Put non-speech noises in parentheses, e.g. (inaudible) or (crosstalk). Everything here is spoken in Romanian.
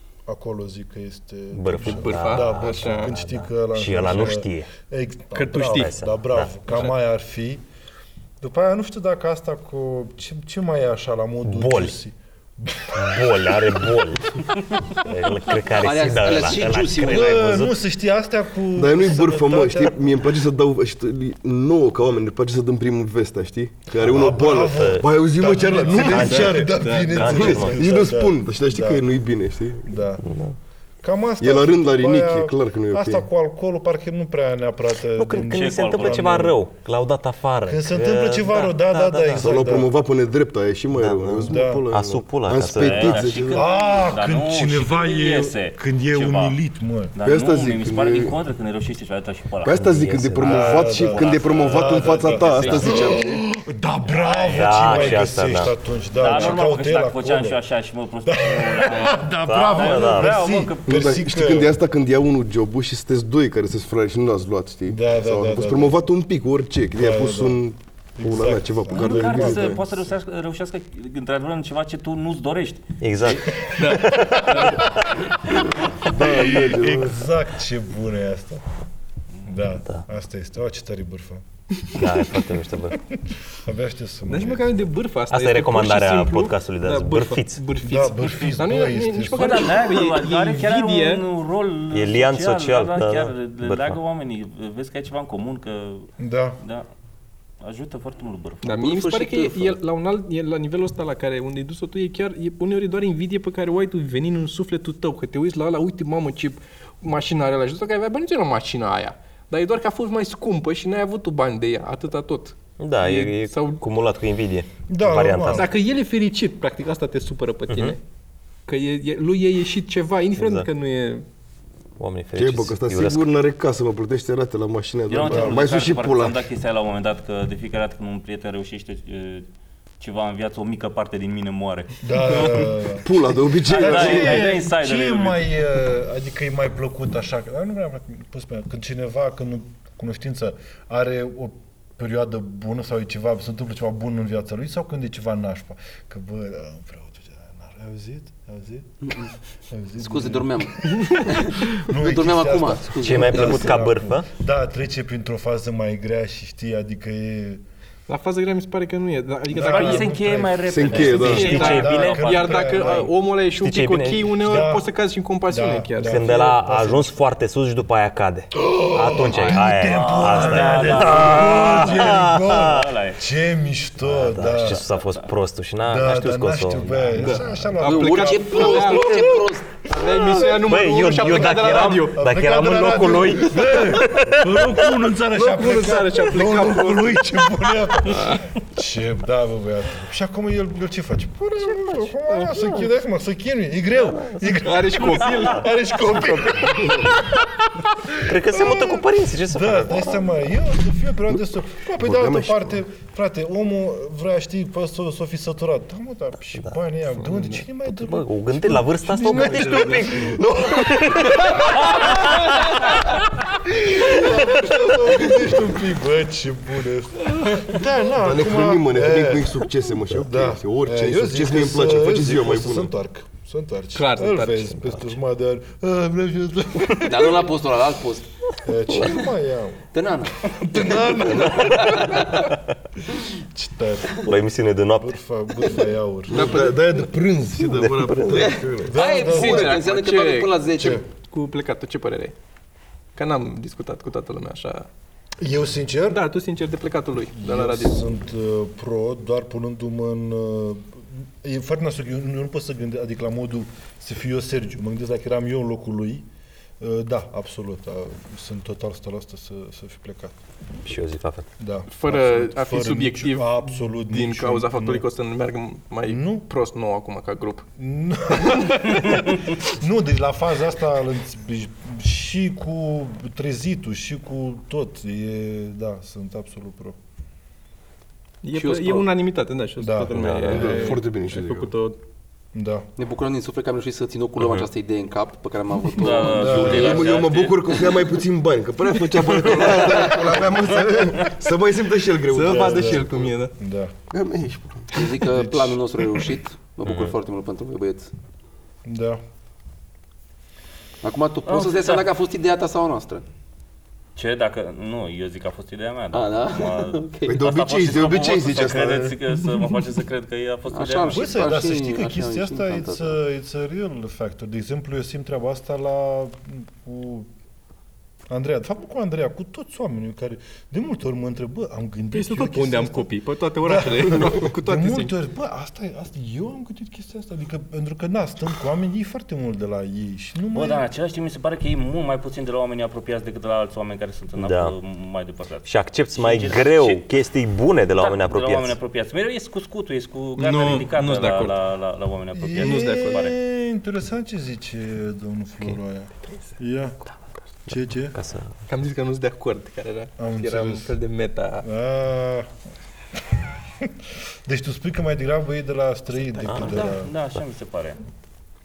acolo zic că este... Bârful. top shelf. Bârfa? Da, bârful, Așa. când știi că... La Și ăla nu știe. exact. Ex- Că da, tu bravo, știi. Da, bravo, cam mai ar fi. După aia nu știu dacă asta cu... Ce, ce mai e așa la modul... Boli. juicy? Bol, are bol. (laughs) El Cred că are Alea- sida alea ăla. și ăla juicy, cred, mă. l-ai Bă, văzut? nu, să știi, astea cu... Dar eu nu-i bârfă, mă, sănătatea- știi? Mie îmi place să dau, știi, nouă ca oameni, ne place să dăm primul vestea, știi? Că are unul boală. bravo. Băi, auzi, mă, ce are la... Nu bineînțeles vezi ce are, da, bineînțeles. Bine, Nici Da, nu da. spun, dar știi, știi Da. că nu-i bine, știi? Da. Cam asta. E la rând După la rinichi, e clar că nu e ok. Asta cu alcoolul parcă nu prea neapărat... Nu, cred că ce când se cu întâmplă alcool, ceva rău, că l-au dat afară. Când se că- întâmplă ceva rău, da, da, da, Sau exact. l-au da. promovat pe nedrept, aia e și mai rău. Auzi, mă, Da. pula, mă. A supula, Am ca să- Da, spetițe. și și- că- A, Dar Ah, Da, când Da. nu, și cineva când e, iese când e ceva. umilit, mă. Dar Pe asta nu, zic, mi se pare e- din contră când ne reușește și alta și pe ăla. Pe asta zic, când e promovat și când e promovat în fața ta, asta ziceam. Da, bravo, Da, ce mai și asta, găsești da. atunci. Da, Da, ce normal, că caută și el dacă făceam acolo. și eu așa și mă prost. (laughs) Da, bravo, da, da. Vreau, mă, mersi, că- Nu, dar mersi știi că- când e asta, când ia unul jobul și sunteți doi care sunteți frate și nu l-ați luat, știi? Da, da, Sau da, a da, fost da. promovat un pic, orice, că i-a Da, pus da, da. un... Pula la Exact. ceva pe Nu, gardul Măcar de să poți să reușească, reușească într-adevăr în ceva ce tu nu-ți dorești. Exact. Da, merge, da. Exact ce bună e asta. Da, asta este. O, ce tare e bârfa. Da, e foarte mișto, bă. Abia aștept să mă... Dar nici măcar nu e de bârfă asta. Asta e este pur și recomandarea simplu- podcastului de azi, bârfă, bârfiți. Bârfiți. Da, bârfiți, Dar nu bă, e este nici Bă, măcar dar nu n-ai, e- bă, are e chiar are invidie. un rol E liant social, da, da, da, da, chiar le bârfa. leagă oamenii, vezi că ai ceva în comun, că, Da. da, ajută foarte mult bârfa. Dar mie mi se Bârfă pare și că e, târfă. e, la, un alt, e la nivelul ăsta la care unde ai dus-o tu e chiar, e, uneori e doar invidie pe care o ai tu venind în sufletul tău, că te uiți la ăla, uite mamă ce mașina are la ajutor, că avea bani la mașina aia. Dar e doar că a fost mai scumpă și n-ai avut tu bani de ea, atâta tot. Da, e, e sau- cumulat cu invidie. Da, în varianta normal. asta. Dacă el e fericit, practic asta te supără pe tine. Că e, e, lui e ieșit ceva, indiferent Mhm. Exact. că nu e... Oamenii Ce fericiți. bă, că ăsta iubesc. sigur n-are casă, mă plătește rate la mașină. Era un dar- tipul da, Mai de sunt care și parcă pula. am dat chestia aia la un moment dat că de fiecare dată când un prieten reușește e, ceva în viață, o mică parte din mine moare. Da, da, da, da. Pula, de obicei. Da, așa. ai- ai dat Ce, insider-ul ce e lui. mai, uh, adică e mai plăcut așa? Că- Dar nu vreau pus pe Când cineva, când în cunoștință are o perioadă bună sau e ceva, se întâmplă ceva bun în viața lui sau când e ceva nașpa? Că bă, da, preotul, ce- ai auzit? Ai auzit? Ai auzit? (laughs) Scuze, dormeam. Nu, e dormeam chestia acum, asta. scuze. Ce e mai plăcut ca bârfă? Da, trece printr-o fază mai grea și știi, adică e... La faza grea mi se pare că nu e. dar- Adică Da, dacă Păi da. e, se încheie trec. mai Se repede. Se încheie, da. Știi da, ce e bine? da, Iar da, dacă da. uh, omul ăla e și un Știi pic ce e bine? ok, uneori Da. poți să cazi și în compasiune Da, chiar. da. Când ăla a ajuns foarte sus și după aia (gasps) cade. Atunci e, aia e, asta e. Da, Ce rigol! Ah, Ăla e. Ce mișto, da. Da, și ce sus a fost prostul și n-a n-a Da, știut dar scos n-a o... știu, bă, așa, așa l-a Bă, plecat. Ce prost, Da. bă, ce prost. Avea emisiunea numărul Băi, 1 eu, și a eu plecat de dacă la eram, radio. A dacă plecat eram de în la locul radio. lui, În locul unul în țară și-a Locul unul în țară și-a plecat. plecat. În locul lui, ce bun e asta. Ce, da, bă, băiatul. Și acum el, el ce face? Păi, Până, ce faci? Să chinui, mă, să chinui. E greu. E greu. Are și copil. Are și copii. cred că se mută cu părinții, ce să Da, facă? dai seama, eu să fie o perioadă destul. Bă, pe de Vorbeam altă și- parte, frate, omul vrea, știi, pe s-o, s-o fi săturat. Da, mă, dar și banii ăia, de unde? Cine mai dă? Bă, o gândești la vârsta asta, o gândești tu un pic. Mă gândești un pic, bă, ce bun e asta. Da, na, Dar ne acum- hrănim, mă, ne E. hrănim cu succese, mă, și ok, Da. este orice E, eu succes zic mie îmi să- place, îmi face eu ziua zic mai să Se bună. întoarcă. Se întoarce. Clar se Îl întoarce, se vezi peste jumătate de ani. "A, vreau și eu să-" Dar nu la postul ăla, la alt post. E, Ce mai am? Tânana. Ce tare. La emisiune de noapte. Bârfa, bârfa e aur. Da, da, de prânz și de până pe trei. Da, Aia e da, sincer, da. înseamnă că Ce- doar până la 10. Cu plecatul, ce părere ai? Că n-am discutat cu toată lumea așa. Eu, sincer, Da, tu sincer de plecatul lui, de la Eu radio. sunt uh, pro, doar punându-mă în... Uh, e foarte nasol, eu, nu- eu nu pot să gândesc, adică la modul să fiu eu Sergiu. Mă gândesc dacă eram eu în locul lui, uh, da, absolut, uh, sunt total 100% să, să fi plecat. Și eu zic la fel. Da. Fără absolut, a fi fără subiectiv niciun- absolut Din niciun- cauza faptului că o să ne meargă mai Nu. prost nou acum ca grup. (laughs) Nu, deci la faza asta îl înț- și cu trezitul și cu tot, e, da, sunt absolut pro. E, Și eu pe- sunt e pro. unanimitate, da, și eu sunt Da, toată lumea. da, da, e- da. e- Foarte bine, și Ai eu zic. făcut-o Da. Ne bucurăm din suflet că am reușit să țin oculăm această idee în cap pe care am avut-o. Da, Eu, mă- eu mă bucur că făcea mai puțin bani, că până făcea bani că la aia, la mea, mă, să, să mai simtă și el greu. Să vadă și el cum e, da. Da. Bă, mă, ești bun. Eu zic că planul nostru e reușit. Mă bucur foarte mult pentru voi, băieți. Da. Acum tu poți să-ți dai da. seama dacă a fost ideea ta sau a noastră. Ce dacă... Nu, eu zic că a fost ideea mea. Ah, A, da? Acum- (laughs) Ok. Păi de Asta a fost obicei, și de scopul obicei vostru, zici să asta. Credeți că să mă faceți să cred că ea a fost Așa ideea am mea. și- Băi, să, dar să și- știi că așa, și chestia asta cantată. it's a, it's a real factor. De exemplu, eu simt treaba asta la cu Andreea. De fapt, cu Andreea, cu toți oamenii care de multe ori mă întreb, bă, am gândit Păi sunt eu tot chestia unde am asta?" Da. copii, pe toate orașele, (laughs) cu toate de simt. multe ori, bă, asta e, asta, eu am gândit chestia asta, adică, pentru că, na, stând cu oameni, iei foarte mult de la ei și nu Bă, da. mai... dar în același timp mi se pare că ei mult mai puțin de la oamenii apropiați decât de la alți oameni care sunt în Da. da. mai departe. Și accepti mai Și- greu și- Da, chestii bune de la oameni De la apropiați. oameni apropiați. Mereu ești cu scutul, ești cu garda Nu, ridicată nu-s de la, acord. la, la, la oameni apropiați. e Pare. interesant ce zice domnul Floroia. Ia. Ce, ce? Ca să... Că am zis că nu sunt de acord, care era, Am era un înțeles. fel de meta. Ah. (laughs) Deci tu spui că mai degrabă e de la străini decât de Da, la... da, așa mi se pare.